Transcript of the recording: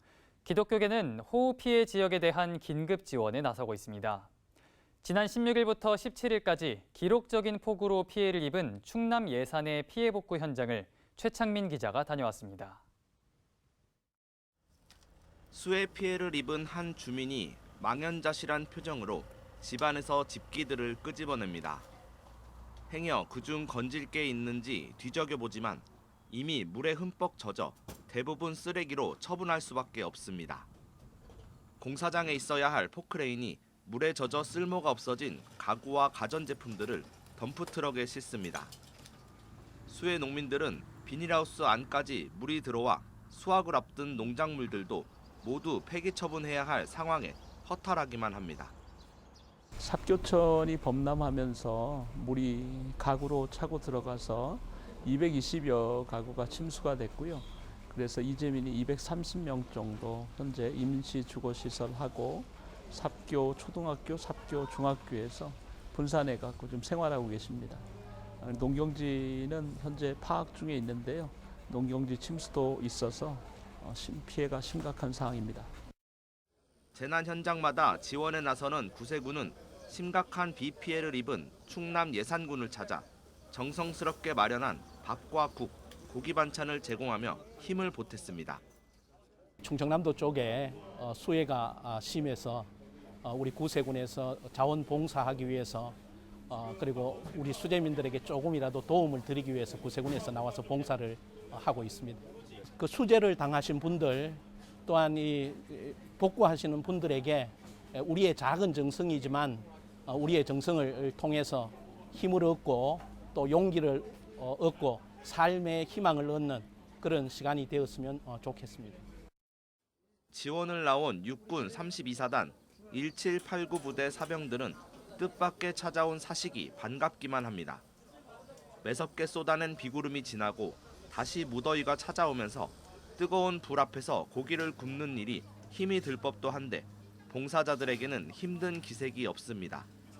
기독교계는 호우 피해 지역에 대한 긴급 지원에 나서고 있습니다. 지난 16일부터 17일까지 기록적인 폭우로 피해를 입은 충남 예산의 피해 복구 현장을 최창민 기자가 다녀왔습니다. 수해 피해를 입은 한 주민이 망연자실한 표정으로 집안에서 집기들을 끄집어냅니다. 행여 그중 건질 게 있는지 뒤적여 보지만 이미 물에 흠뻑 젖어 대부분 쓰레기로 처분할 수밖에 없습니다. 공사장에 있어야 할 포크레인이 물에 젖어 쓸모가 없어진 가구와 가전제품들을 덤프트럭에 싣습니다. 수해 농민들은 비닐하우스 안까지 물이 들어와 수확을 앞둔 농작물들도 모두 폐기 처분해야 할 상황에 허탈하기만 합니다. 삽교천이 범람하면서 물이 가구로 차고 들어가서 220여 가구가 침수가 됐고요. 그래서 이재민이 230명 정도 현재 임시 주거 시설하고 삽교 초등학교, 삽교 중학교에서 분산해 갖고 좀 생활하고 계십니다. 아, 농경지는 현재 파악 중에 있는데요. 농경지 침수도 있어서 어, 심- 피해가 심각한 상황입니다. 재난 현장마다 지원에 나서는 구세군은 심각한 비 피해를 입은 충남 예산군을 찾아 정성스럽게 마련한 밥과 국, 고기 반찬을 제공하며 힘을 보탰습니다. 충청남도 쪽에 어, 수해가 아, 심해서 어, 우리 구세군에서 자원봉사하기 위해서 어, 그리고 우리 수재민들에게 조금이라도 도움을 드리기 위해서 구세군에서 나와서 봉사를 어, 하고 있습니다. 그 수재를 당하신 분들 또한 이이 복구하시는 분들에게 우리의 작은 정성이지만 어, 우리의 정성을 통해서 힘을 얻고 또 용기를 어, 얻고 삶의 희망을 얻는 그런 시간이 되었으면 어, 좋겠습니다. 지원을 나온 육군 32사단 1789 부대 사병들은 뜻밖의 찾아온 사식이 반갑기만 합니다. 매섭게 쏟아낸 비구름이 지나고 다시 무더위가 찾아오면서 뜨거운 불 앞에서 고기를 굽는 일이 힘이 들 법도 한데 봉사자들에게는 힘든 기색이 없습니다.